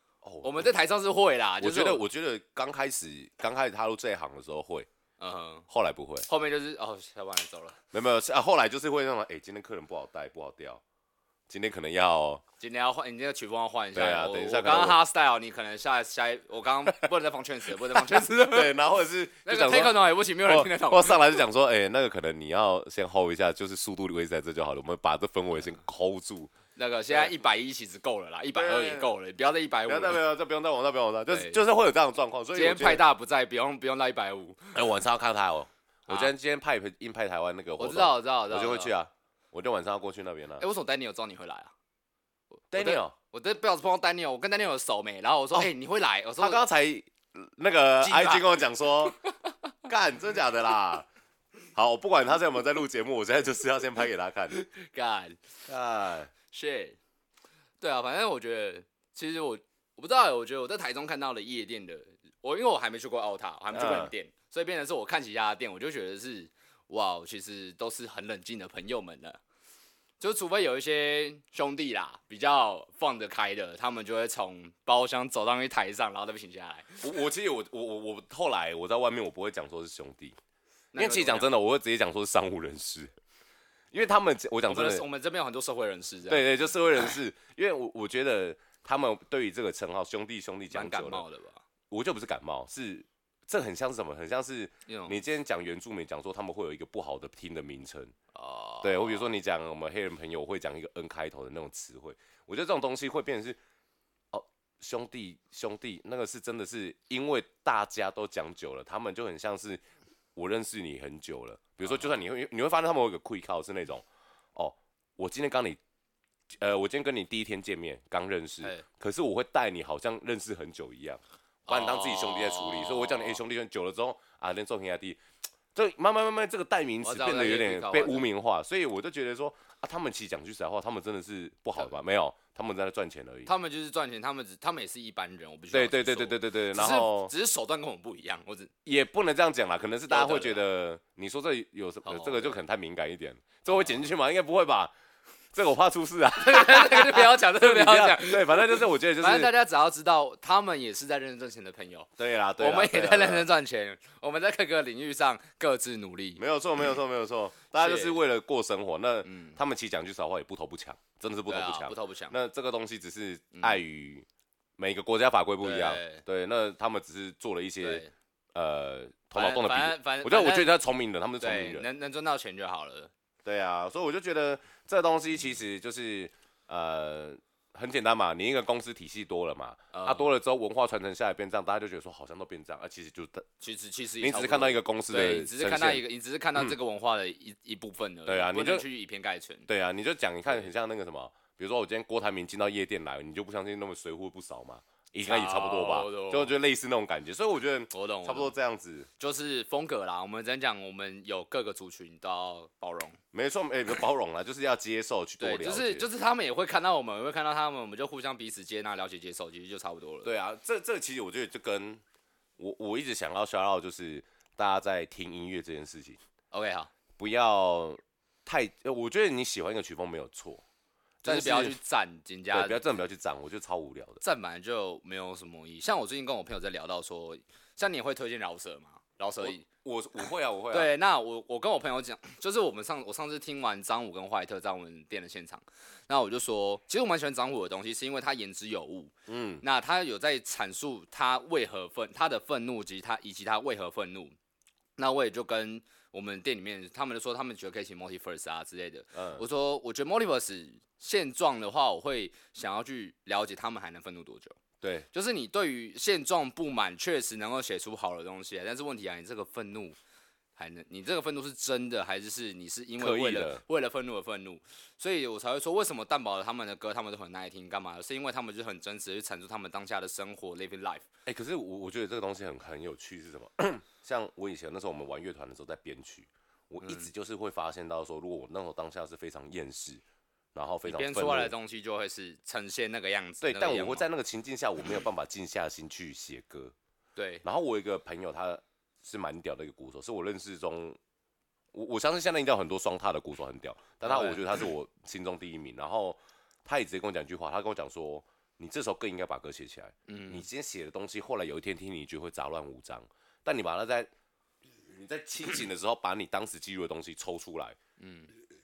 哦我们在台上是会啦，我就是觉得我觉得刚开始刚开始踏入这一行的时候会，嗯哼，后来不会，后面就是哦，下班了走了，没有没有，啊后来就是会那种，哎、今天客人不好带，不好调，今天可能要今天要换，你这个曲风要换一下。对啊我等一下我可能刚刚 hard 我 style，你可能下下一，我刚刚不能再放劝词，不能再放劝词。 对，然后或者是那就个讲 take 说。 no 也不行，没有人听得或懂。或上来就讲说，哎、那个可能你要先 hold 一下，就是速度维持在这就好了。我们把这氛围先 hold 住，那个现在一百一其实够了啦，一百二也够了，不要再一百五不要再不了。要再不用再往上，不用往上，就是哎对就是会有这样的状况。所以今天我觉得 派大不在，不用不用到一百五。哎、晚上要看他哦。我啊今天今天派硬派台湾那个活我动，知道，我知道，我知道。我就会去啊。啊。我就晚上要过去那边了、啊哎、。为什么 Daniel 知道你会来啊 Daniel，我在不小心碰到 Daniel，我跟 Daniel 有熟没？然后我说，哦哎、你会来？我他说，刚才那个记吧 IG 跟我讲说， 干，真假的啦。好，我不管他在有没有在录节目，我现在就是要先拍给他看。干干， shit。对啊，反正我觉得，其实我我不知道，欸我觉得我在台中看到了夜店的，我因为我还没去过奥塔，我还没去过你嗯店，所以变成是我看其他的店，我就觉得是哇，哦其实都是很冷静的朋友们了。就除非有一些兄弟啦，比较放得开的，他们就会从包厢走到一台上，然后再被请下来。 我我其实我我我我后来我在外面我不会讲说是兄弟，因那为你会其怎实讲么真的，我会直接讲说是商务人士，因为他们我讲我真的们，我们这边有很多社会人士，这样对对，就社会 人士，因为我我觉得他们对于这个称号兄弟兄弟讲蛮感久了冒的吧？我就不是感冒，是这很像是什么？很像是那种你今天讲原住民，讲说他们会有一个不好的听的名称，哦，对，或比如说你讲我们黑人朋友我会讲一个 N 开头的那种词汇，我觉得这种东西会变成是哦兄弟兄弟，那个是真的是因为大家都讲久了，他们就很像是我认识你很久了，比如说就算你会你会发现他们有一个 quick call 是那种哦，我今天刚你。呃，我今天跟你第一天见面，刚认识哎，可是我会带你好像认识很久一样，把你当自己兄弟在处理，所以我会叫你哎、哦兄弟，兄弟久了之后啊，连做平下地，这慢慢慢慢这个代名我词知道变得有点我知道被我知道污名化，所以我就觉得说啊，他们其实讲句实在话，他们真的是不好吧？没有，他们在那赚钱而已。他们就是赚钱，他们只他们也是一般人，我必须对老实对对说对对，对对，只是然后只是手段跟我们不一样，我只 也不能这样讲啦，可能是大家会有的觉得你说这有什么哦，这个就可能太敏感一点，这会剪进去吗？应该不会吧？这个我怕出事啊，这个就不要讲，这个你就不要讲。对，反正就是我觉得就反正大是家只要知道，他们也是在认真赚钱的朋友，对啦，对我啦们也对啦在认对啦啊真赚钱，我们在各个领域上各自努力。没有错，没有错，没有错，大家就是是为了过生活。那嗯他们其实讲句实话，也不偷不抢，真的是不偷对啊不抢不。偷嗯不抢。那这个东西只是碍于每个国家法规不一样，对，那他们只是做了一些对，呃头脑动的比反正喻。反正我觉得，我觉得得他聪明的，他们是聪明对，人，能能赚到钱就好了。对啊，所以我就觉得这东西其实就是呃很简单嘛，你一个公司体系多了嘛，它、嗯多了之后文化传承下来变这样，大家就觉得说好像都变这样，啊，其实就其实其实也你差不只是多看到一个公司的对，你呈只现，嗯是看到一个，你只是看到这个文化的一一部分而已。对啊不你能就去以偏概全。对啊，你就讲，你看对很像那个什么，比如说我今天郭台铭进到夜店来，你就不相信那么水货不少嘛，应该也差不多吧差不，多就我觉得类似那种感觉，所以我觉得我懂，我差不多懂这样子，就是风格啦。我们只能讲，我们有各个族群都要包容。没错，哎、不包容啦，就是要接受去多对，了解，就是就是他们也会看到我们，也会看到他们，我们就互相彼此接纳、了解、接受，其实就差不多了。对啊，这这其实我觉得就跟我我一直想要 shout out 就是大家在听音乐这件事情， ，OK，好，不要太，呃我觉得你喜欢一个曲风没有错，但但是是不要去占人对，家不，要真的不要去涨，我觉得超无聊的。占满就没有什么意义。像我最近跟我朋友在聊到说，像你也会推荐饶舌吗？饶舌一我我会啊，我会啊，对，那我我跟我朋友讲，就是我们上我上次听完张武跟怀特在我们店的现场，那我就说，其实我蛮喜欢张武的东西，是因为他言之有物，嗯，那他有在阐述他为何愤，他的愤怒及他以及他为何愤怒。那我也就跟我们店里面，他们就说他们觉得可以请 Multiverse 啊之类的。嗯我说我觉得 Multiverse 现状的话，我会想要去了解他们还能奋斗多久。对，就是你对于现状不满，确实能够写出好的东西来，但是问题啊，你这个愤怒还能，你这个愤怒是真的，还是是你是因为刻意为的了为了愤怒而愤怒？所以我才会说，为什么蛋堡的他们的歌他们都很耐听，干嘛？是因为他们就是很真实，去阐述他们当下的生活，living life。哎、可是我我觉得这个东西很很有趣是什么？ 像我以前那时候我们玩乐团的时候在编曲，我嗯一直就是会发现到说，如果我那时候当下是非常厌世，然后非你常编愤出来的怒东西就会是呈现那个样子。对，那个但样我会貌在那个情境下，我没有办法静下心去写歌。对然后我有一个朋友，他是蛮屌的一个鼓手，是我认识中，我我相信现在应该有很多双踏的鼓手很屌，但他当我然觉得他是我心中第一名。然后他也直接跟我讲一句话，他跟我讲说：“你这首歌应该把歌写起来，嗯，你今天写的东西，后来有一天听你觉得会杂乱无章，但你把它在你在清醒的时候，把你当时记录的东西抽出来，嗯，